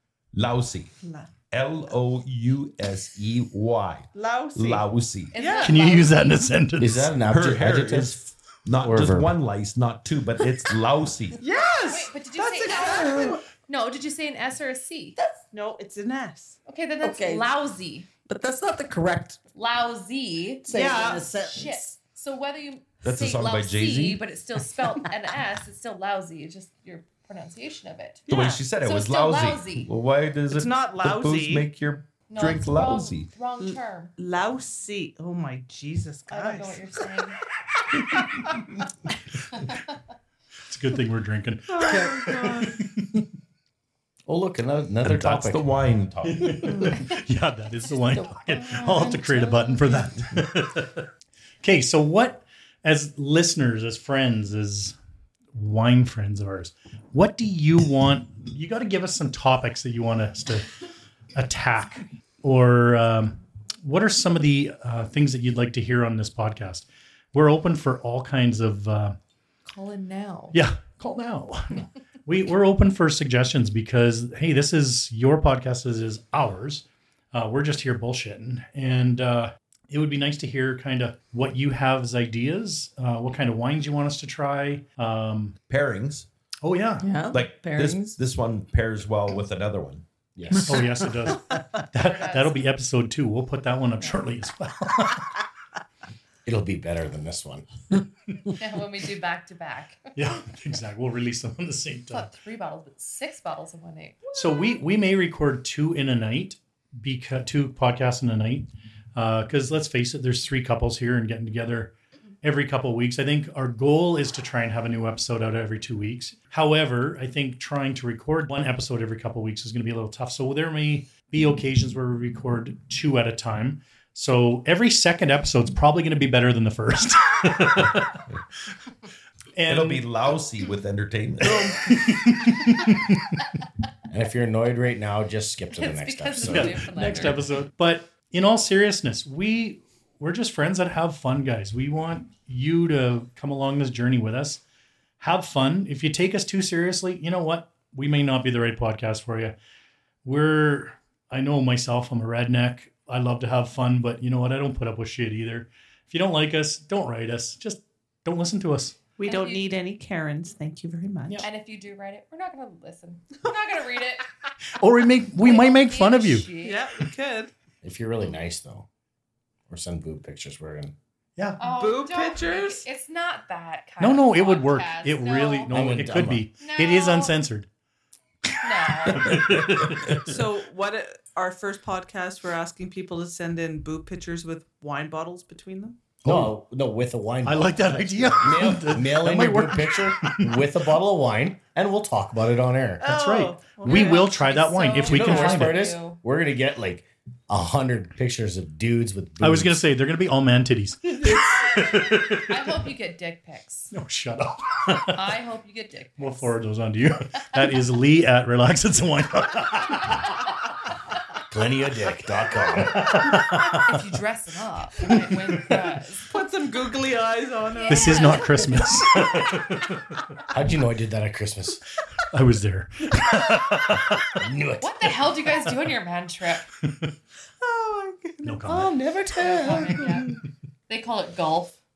Lousy. L O U S E Y. Lousy. Lousy. Is Yeah. it Can you use that in a sentence? Is that an Her abject- hair adjective? is not Or a just verb? one lice, not two, but it's lousy. Yes. Wait, but did you say an S? No, did you say an S or a C? That's no, it's an S. Okay, then that's Okay. lousy. But that's not the correct. Lousy. Say it in a sentence. Shit. So whether you That's a say song by lousy, Jay-Z. but it's still spelled an S, it's still lousy. It's just your pronunciation of it. The way she said it So it's was still lousy. lousy. Well, why does It's it not the booze lousy. make your No, drink it's wrong- lousy? Wrong, term. Lousy. Oh my Jesus, I don't know what guys. you're saying. It's a good thing we're drinking. Oh, look, another, another And that's topic. the wine talk. yeah, that is the wine pocket. I'll have to create a button for that. okay, so what, as listeners, as friends, as wine friends of ours, what do you want? You got to give us some topics that you want us to attack, or um, what are some of the uh, things that you'd like to hear on this podcast? We're open for all kinds of. Uh, Call in now. yeah, call now. we we're open for suggestions because hey, this is your podcast. This is ours. Uh, we're just here bullshitting, and uh, it would be nice to hear kind of what you have as ideas, uh, what kind of wines you want us to try. Um, Pairings. oh yeah, Yeah. Like this Pairings. this one pairs well with another one. Yes. oh yes, it does. That that'll be episode two. We'll put that one up shortly as well. It'll be better than this one. Yeah, when we do back to back. yeah, exactly. We'll release them on the same time. Not three bottles, but six bottles of one eight. So we we may record two in a night, because two podcasts in a night, because let's face it, there's three couples here and getting together every couple of weeks. I think our goal is to try and have a new episode out every two weeks. However, I think trying to record one episode every couple of weeks is going to be a little tough. So there may be occasions where we record two at a time. So every second episode's probably going to be better than the first. and It'll be lousy with entertainment. And if you're annoyed right now, just skip to the It's next because of episode. the Yeah, next episode. But in all seriousness, we we're just friends that have fun, guys. We want you to come along this journey with us. Have fun. If you take us too seriously, you know what? We may not be the right podcast for you. We're I know myself, I'm a redneck. I love to have fun, but you know what? I don't put up with shit either. If you don't like us, don't write us. Just don't listen to us. We And don't you- need any Karens. Thank you very much. And if you do write it, we're not going to listen. We're not going to read it. Or we make we might make fun of you. Shit. Yeah, we could. If you're really nice, though, or send boob pictures, we're in. Yeah. Oh, Boob don't make- pictures? It's not that kind No, of no, it would work. podcast. It really I no, wouldn't- it could I'm be. not- It is No. uncensored. No. So what? uh, Our first podcast, we're asking people to send in boob pictures with wine bottles between them. No, Oh, no, with a wine. I like that idea. Mail, mail in might your boob picture with a bottle of wine, and we'll talk about it on air. That's Oh, right. okay. We will try that wine if So- we You know can the worst find part it. is we're gonna get like a hundred pictures of dudes with. Boobs. I was going to say they're going to be all man titties. I hope you get dick pics. No, Oh, shut up. I hope you get dick pics. We'll forward those on to you. That is Lee at Relax It's a Wine. plentyofdick.com. if you dress them up, right, when, uh, Put some googly eyes on it. This is not Christmas. How'd you know I did that at Christmas? I was there. I knew it. what the hell do you guys do on your man trip? Oh my goodness. No comment. never Oh, yeah. They call it golf.